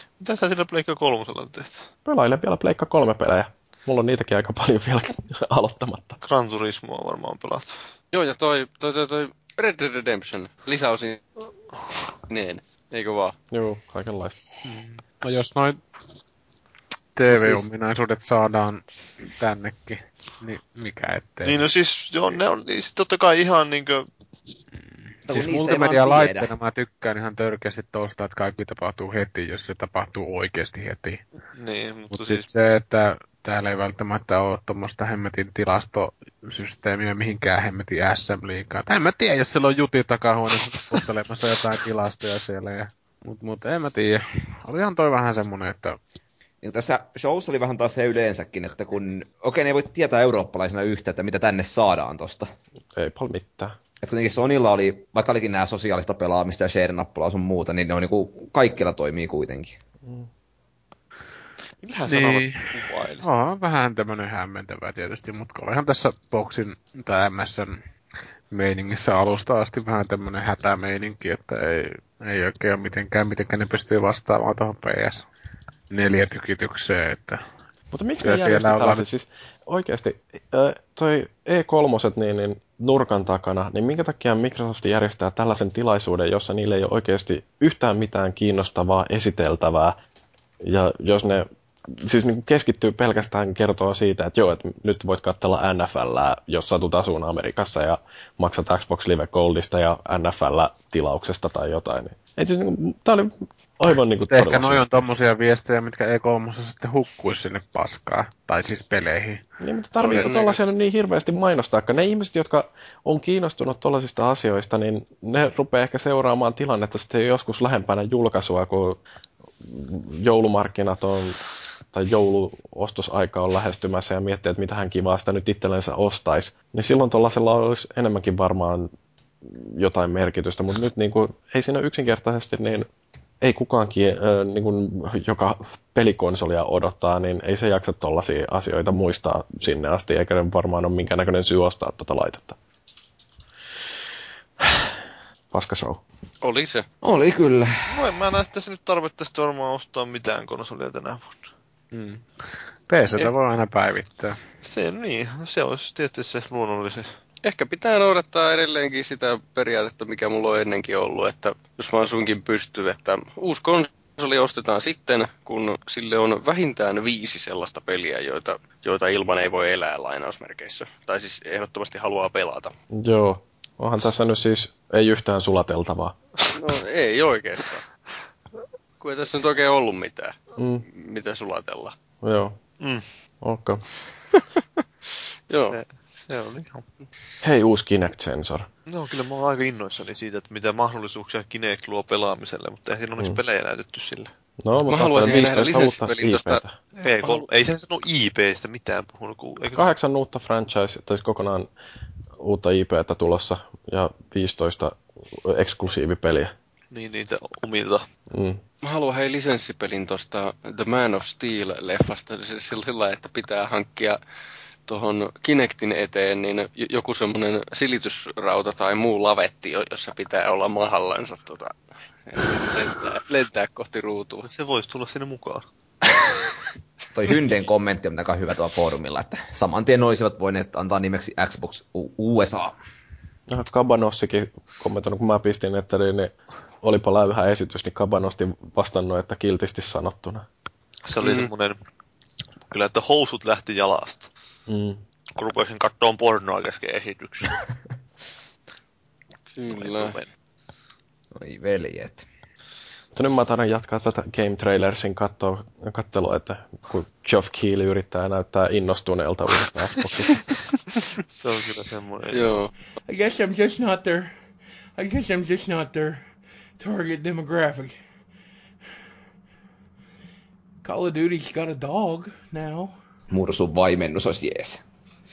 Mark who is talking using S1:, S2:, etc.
S1: Mitä sä sillä Pleikka kolmosella teet?
S2: Pelailen vielä Pleikka 3 pelejä. Mulla on niitäkin aika paljon vielä aloittamatta.
S1: Gran Turismoa varmaan pelattu.
S3: Joo, ja toi, toi, toi, toi Red Dead Redemption lisäosin. Niin, eikö vaan?
S2: Joo, kaikenlaista.
S4: No jos noin TV-ominaisuudet saadaan tännekin, niin mikä ettei.
S1: Niin no siis, joo, ne on niin, sit totta kai ihan niinkö...
S4: siis multimedia laitteena mä tykkään ihan törkeästi tosta, että kaikki tapahtuu heti, jos se tapahtuu oikeasti heti.
S1: Niin, mutta
S4: Mutta
S1: siis...
S4: siis... se, että täällä ei välttämättä ole tuommoista hemmetin tilastosysteemiä mihinkään hemmetin SM-liikaa. Tai en mä tiedä, jos siellä on juti takahuoneessa kuuntelemassa jotain tilastoja siellä. Ja... Mutta mut, en mä tiedä. Olihan toi vähän semmonen, että
S5: Niin tässä showssa oli vähän taas se yleensäkin, että kun, okei, ne ei voi tietää eurooppalaisena yhtä, että mitä tänne saadaan tosta.
S2: Ei paljon mitään.
S5: Et kuitenkin Sonilla oli, vaikka olikin nämä sosiaalista pelaamista ja share-nappulaa sun muuta, niin ne on niinku, kaikkialla toimii kuitenkin.
S1: Millähän
S4: Niin.
S1: sanomat kuvaili?
S4: on vähän tämmönen hämmentävä tietysti, mutta olihan tässä boksin tai MSN meiningissä alusta asti vähän tämmönen hätämeininki, että ei, ei oikein ole mitenkään, mitenkään ne pystyy vastaamaan tuohon PS4-tykitykseen, että
S2: Mutta miksi
S4: Kyllä
S2: ne
S4: siellä
S2: järjestetään
S4: on
S2: ollaan...
S4: vaan-
S2: siis oikeasti, äh, toi E3 niin, niin nurkan takana, niin minkä takia Microsoft järjestää tällaisen tilaisuuden, jossa niille ei ole oikeasti yhtään mitään kiinnostavaa esiteltävää, ja jos ne siis niin keskittyy pelkästään kertoa siitä, että joo, että nyt voit katsella NFLää, jos satut asuun Amerikassa ja maksat Xbox Live Goldista ja NFL-tilauksesta tai jotain. Niin. Et siis, niin, tämä oli aivan niin kuin
S4: Mutta ehkä noi on tommosia viestejä, mitkä ei 3 sitten hukkuisi sinne paskaa. Tai siis peleihin.
S2: Niin, mutta tarviiko
S4: Todennäköisesti.
S2: tuollaisia nyt niin hirveästi mainostaa, ne ihmiset, jotka on kiinnostunut tuollaisista asioista, niin ne rupeaa ehkä seuraamaan tilannetta sitten joskus lähempänä julkaisua, kun joulumarkkinat on tai jouluostosaika on lähestymässä ja miettii, että mitä hän kivaa sitä nyt itsellensä ostaisi, niin silloin tuollaisella olisi enemmänkin varmaan jotain merkitystä, mutta nyt niin kuin, ei siinä yksinkertaisesti niin ei kukaan, kie- ö, niin kuin, joka pelikonsolia odottaa, niin ei se jaksa tuollaisia asioita muistaa sinne asti, eikä ne varmaan ole minkäännäköinen syy ostaa tuota laitetta. Paska show.
S3: Oli se.
S5: Oli kyllä.
S1: No en mä näe tässä nyt tarvetta sitten varmaan ostaa mitään konsolia tänä vuonna.
S4: Mm. PCtä voi aina päivittää.
S1: Se niin, no se olisi tietysti se luonnollisin.
S3: Ehkä pitää noudattaa edelleenkin sitä periaatetta, mikä mulla on ennenkin ollut, että jos vaan suinkin pystyy, että uusi konsoli ostetaan sitten, kun sille on vähintään viisi sellaista peliä, joita, joita ilman ei voi elää lainausmerkeissä. Tai siis ehdottomasti haluaa pelata.
S2: Joo. Onhan tässä nyt siis ei yhtään sulateltavaa.
S3: No ei oikeastaan. Kun ei tässä nyt oikein ollut mitään,
S2: Mm,
S3: mitä sulatella.
S2: joo.
S1: Mm.
S2: Okay.
S3: Joo.
S1: Se, se oli ihan...
S2: Hei uusi Kinect-sensor.
S1: No kyllä mä oon aika innoissani siitä, että mitä mahdollisuuksia Kinect luo pelaamiselle, mutta ei siinä onneksi
S2: Mm.
S1: pelejä näytetty sillä.
S2: No, mutta
S3: haluaisin
S2: ottaen
S3: nähdä
S2: 15 uutta
S3: lisenssipelin tosta-
S2: IPtä.
S1: Ei, kol- ei se sano IPstä mitään puhunut, kun... Eikö...
S2: Kahdeksan uutta franchise, tai siis kokonaan uutta IPtä tulossa ja 15 eksklusiivipeliä.
S1: Niin niitä omilta.
S2: Mm.
S3: Mä haluan hei lisenssipelin tosta The Man of Steel-leffasta siis sillä lailla, että pitää hankkia tuohon Kinectin eteen niin j- joku semmoinen silitysrauta tai muu lavetti, jo- jossa pitää olla mahallansa tota, lentää, lentää kohti ruutua.
S1: Se voisi tulla sinne mukaan.
S5: Toi Hynden kommentti on aika hyvä tuolla foorumilla, että saman tien olisivat voineet antaa nimeksi Xbox U- USA.
S2: Kabanossakin kommentoinut, kun mä pistin, että niin, niin olipa läyhä esitys, niin Kabanosti vastannut, että kiltisti sanottuna.
S1: Se oli
S2: Mm.
S1: mm. semmoinen, kyllä että housut lähti jalasta,
S2: Mm.
S1: kun rupesin kattoon pornoa kesken esityksen.
S3: Kyllä.
S5: Oi veljet.
S2: Mutta nyt mä taidan jatkaa tätä Game Trailersin kattoa, kattelua, että kun Geoff Keighley yrittää näyttää innostuneelta uudesta Xboxista.
S1: Se on kyllä semmoinen.
S2: Joo.
S6: I guess I'm just not their, I guess I'm just not their target demographic. Call of Duty's got a dog now.
S5: Mursun vaimennus olisi jees.